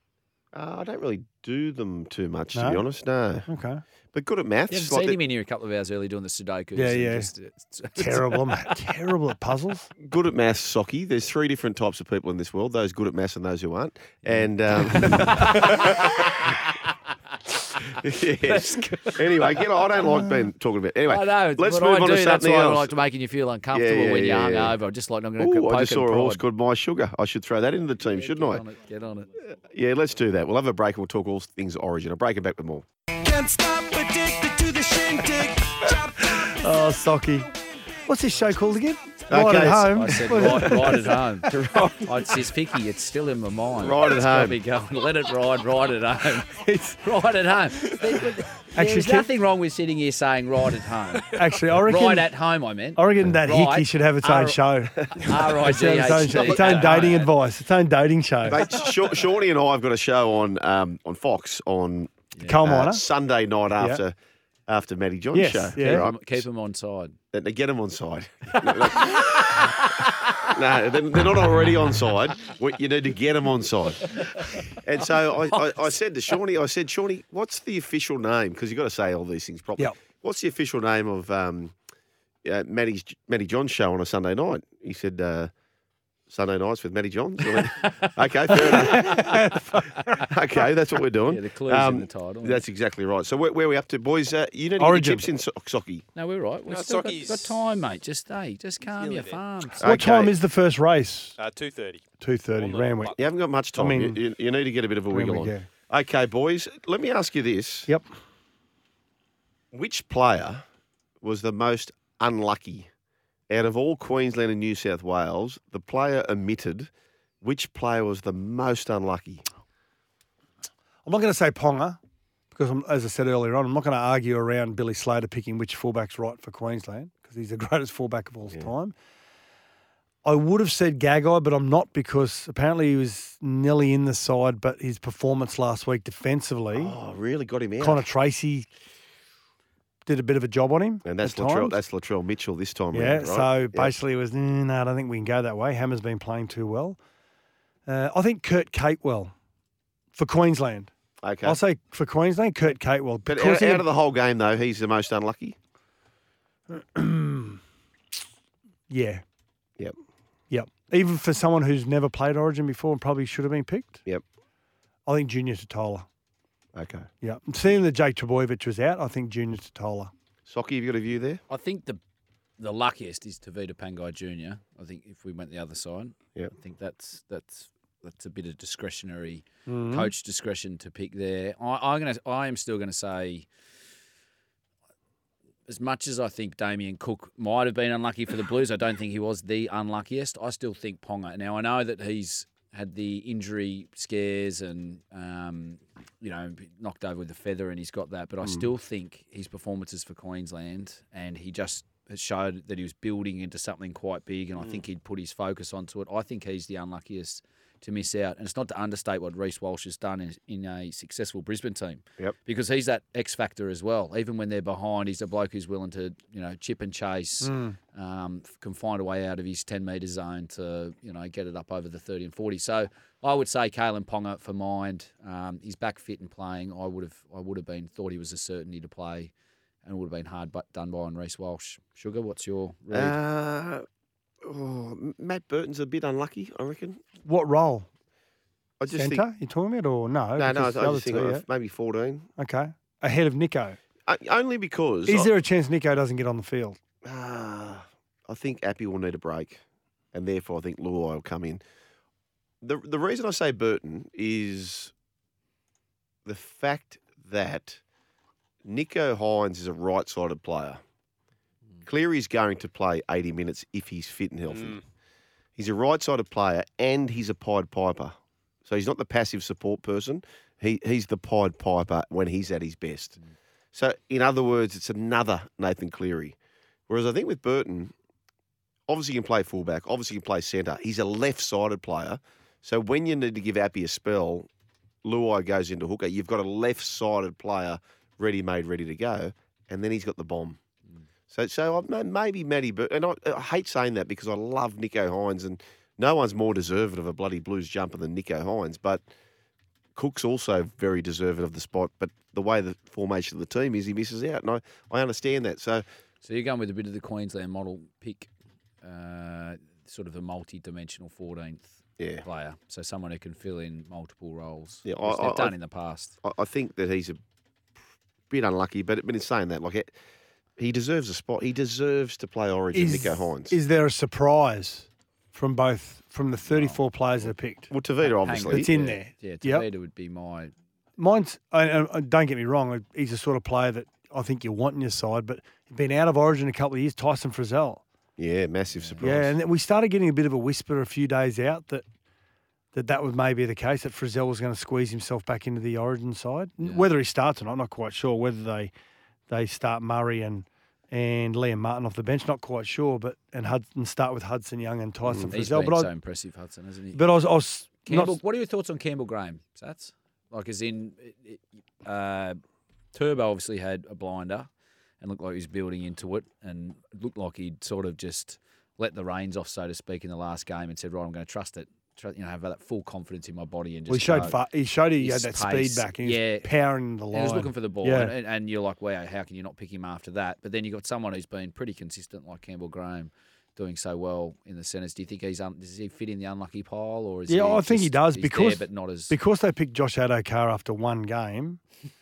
Uh, I don't really do them too much, to No? be honest. No, Okay, but good at maths. You haven't like seen the- him in here a couple of hours early doing the Sudoku. Yeah, yeah. uh, terrible. I'm terrible at puzzles. good at maths, Socky. There's three different types of people in this world: those good at maths and those who aren't. And um, yes. Anyway, get on. I don't like being talking about. Anyway, I know. let's what move I on do, to that's something why I else. like to making you feel uncomfortable yeah, when you're yeah, yeah. hungover. I'm just like not going to Ooh, poke I just and saw a horse prod. called My Sugar. I should throw that into the team, Get on shouldn't I? it, Get on it. Yeah, let's do that. We'll have a break and we'll talk all things Origin. I'll break it back with more. Can't stop addicted to the shindig. Chop, chop, Oh, Socky. What's this show called again? Okay, Right at so home. I said What- right, right at home. I- It's his picky. It's still in my mind. Right at It's home. got me going. Let it ride. Right at home. It's right at home. There- Actually, There's can- nothing wrong with sitting here saying right at home. Actually, I reckon, Right at home. I meant. I reckon that hickey Right. should have its own R- show. R I Its D own, its own H show. T. Its own dating advice. Its own dating show. Mate, Sha- Shawnee and I have got a show on um, on Fox on The Coal uh, miner. Sunday night after after Matty John's Yes, show. yeah. Right? Keep them on side. They get them on side. no, they're they're not already on side. What You need to get them on side. And so I, I, I said to Shawnee, I said, Shawnee, what's the official name? Because you've got to say all these things properly. Yep. What's the official name of um, uh, Matty's, Matty John's show on a Sunday night? He said, uh, Sunday nights with Matty Johns. I went, okay, fair enough. okay, that's what we're doing. Um, Yeah, the clue's in Um, the title. That's exactly right. So where, where are we up to, boys? Uh, you need to get Origin. your chips in so- socky. No, we're right. We've No, still got, Socky's- got time, mate. Just hey, just calm your farms. what Okay. time is the first race? Uh, Two thirty. Two thirty. Ramwick. You haven't got much time. You- mean- you, you need to get a bit of a Really, wiggle on. Okay, boys, let me ask you this. Yep. Which player was the most unlucky out of all Queensland and New South Wales? The player omitted. Which player was the most unlucky? I'm not going to say Ponga because, I'm, as I said earlier on, I'm not going to argue around Billy Slater picking which fullback's right for Queensland because because he's the greatest fullback of all time. I would have said Gagai, but I'm not because apparently he was nearly in the side, but his performance last week defensively, Oh, really got him out. Connor Tracy did a bit of a job on him. and that's at Latrell. times. That's Latrell Mitchell this time. Yeah, round, so right? Yeah. basically it was, "Mm, no, I don't think we can go that way. Hammer's been playing too well. Uh, I think Kurt Catewell for Queensland. okay. I'll say for Queensland, Kurt Catewell. but because out, he- out of the whole game though, he's the most unlucky. yeah, Yep. yep. Even for someone who's never played Origin before and probably should have been picked, Yep. I think Junior Totola. Okay. Yeah, seeing that Jake Trebojevic was out, I think Junior Totola. Socky, have you got a view there? I think the the luckiest is Tavita Pangai Jr. I think if we went the other side, Yeah. I think that's that's that's a bit of discretionary coach discretion to pick there. I, I'm gonna I am still gonna say. As much as I think Damien Cook might have been unlucky for the Blues, I don't think he was the unluckiest. I still think Ponga. Now I know that he's had the injury scares and um, you know knocked over with a feather, and he's got that. But I still think his performances for Queensland, and he just has showed that he was building into something quite big, and I think he'd put his focus onto it. I think he's the unluckiest to miss out, and it's not to understate what Reece Walsh has done in, in a successful Brisbane team. Yep. because he's that X factor as well. Even when they're behind, he's a bloke who's willing to you know chip and chase, um, f- can find a way out of his ten metre zone to you know get it up over the thirty and forty. So I would say Kalen Ponga for mind. Um, he's back fit and playing. I would have I would have been thought he was a certainty to play. And it would have been hard but done by on Reese Walsh. Sugar, what's your read? Uh, oh, M- Matt Burton's a bit unlucky, I reckon. What role? I just Centre? think. you talking about or no? No, no, I, I Because the other just think two, uh, yeah. maybe fourteen. Okay. Ahead of Nico. O- only because. Is I, there a chance Nico doesn't get on the field? Ah, I think Appy will need a break, and therefore I think Luai will come in. the The reason I say Burton is the fact that Nico Hines is a right sided player. Cleary's going to play eighty minutes if he's fit and healthy. He's a right sided player, and he's a Pied Piper. So he's not the passive support person. He he's the Pied Piper when he's at his best. So in other words, it's another Nathan Cleary. Whereas I think with Burton, obviously he can play fullback, obviously he can play centre. He's a left-sided player. So when you need to give Appy a spell, Luai goes into hooker. You've got a left-sided player ready-made, ready to go, and then he's got the bomb. So, so I've, ma- maybe Matty Burton, and I, I hate saying that because I love Nico Hines, and no one's more deserving of a bloody Blues jumper than Nico Hines, but Cook's also very deserving of the spot, but the way the formation of the team is, he misses out, and I, I understand that. So So you're going with a bit of the Queensland model pick, uh, sort of a multi-dimensional 14th Yeah. player. So someone who can fill in multiple roles. Yeah, which I- they've I- done I- in the past. I, I think that he's a bit unlucky, but but in saying that, like it, he deserves a spot. He deserves to play Origin. Nico Hines. Is there a surprise from both from the 34 players that are picked? well, Tavita obviously. It's in there. Yeah, Yep. Tavita would be my. Mine's. I, I, I- don't get me wrong. He's the sort of player that I think you want in your side, but been out of Origin a couple of years. Tyson Frizzell. Yeah, massive surprise. Yeah, and we started getting a bit of a whisper a few days out that that that would maybe the case that Frizzell was going to squeeze himself back into the Origin side. N- Whether he starts or not, I'm not quite sure. Whether they they start Murray and and Liam Martin off the bench, not quite sure. But and Hudson start with Hudson Young and Tyson Mm, He's Frizzell. been But so I impressive, Hudson, hasn't he? but I was, I was not Campbell, what are your thoughts on Campbell Graham? Sats, like as in, it- it- uh, Turbo obviously had a blinder, and looked like he was building into it, and looked like he'd sort of just let the reins off, so to speak, in the last game, and said, "Right, I'm going to trust it." Tru- you know, have that full confidence in my body and just. Well, he showed go." fa- he showed he had His that pace, speed back and he yeah. was powering the line. And he was looking for the ball, Yeah. and, and, and you're like, wow, how can you not pick him after that? But then you've got someone who's been pretty consistent, like Campbell Graham, doing so well in the centres. Do you think he's un- does he fit in the unlucky pile, or is yeah, he I think he just- does he's because there, but not as because they picked Josh Adokar after one game,